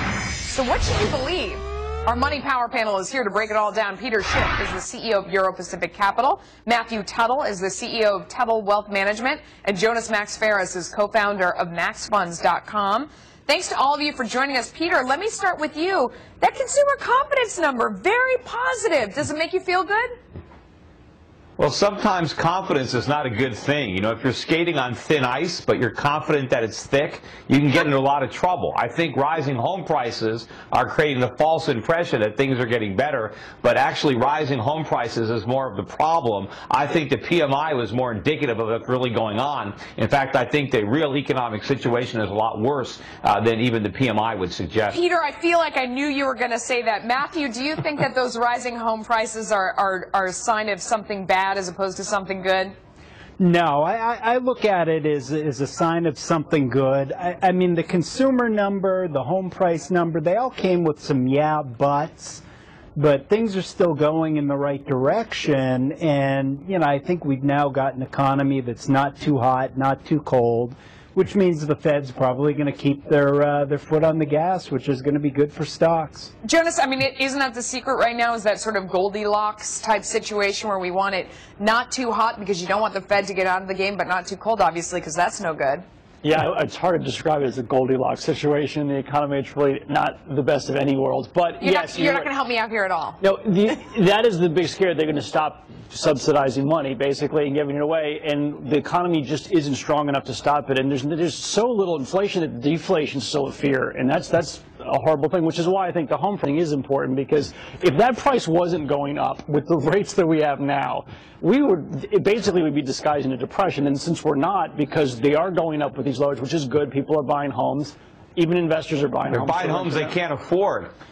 So what should you believe? Our Money Power panel is here to break it all down. Peter Schiff is the CEO of Euro Pacific Capital. Matthew Tuttle is the CEO of Tuttle Wealth Management. And Jonas Max Ferris is co-founder of MaxFunds.com. Thanks to all of you for joining us. Peter, let me start with you. That consumer confidence number, very positive. Does it make you feel good? Well, sometimes confidence is not a good thing. You know, if you're skating on thin ice, but you're confident that it's thick, you can get into a lot of trouble. I think rising home prices are creating the false impression that things are getting better, but actually rising home prices is more of the problem. I think the PMI was more indicative of what's really going on. In fact, I think the real economic situation is a lot worse uh, than even the PMI would suggest. Peter, I feel like I knew you were going to say that. Matthew, do you think that those rising home prices are, are, are a sign of something bad? Bad as opposed to something good? No, I, I look at it as, as a sign of something good. I, I mean, the consumer number, the home price number, they all came with some yeah buts, but things are still going in the right direction. And, you know, I think we've now got an economy that's not too hot, not too cold which means the Fed's probably going to keep their uh, their foot on the gas, which is going to be good for stocks. Jonas, I mean, isn't that the secret right now? Is that sort of Goldilocks type situation where we want it not too hot because you don't want the Fed to get out of the game, but not too cold, obviously, because that's no good. Yeah, it's hard to describe it as a Goldilocks situation. The economy is really not the best of any world. But you're yes, not, you're, not going to help me out here at all. No, the, that is the big scare. They're going to stop subsidizing money, basically, and giving it away, and the economy just isn't strong enough to stop it. And there's there's so little inflation that deflation is still a fear, and that's that's a horrible thing. Which is why I think the home thing is important because if that price wasn't going up with the rates that we have now, we would it basically would be disguising a depression. And since we're not, because they are going up with these lows, which is good, people are buying homes. Even investors are buying They're homes. buying homes they can't afford.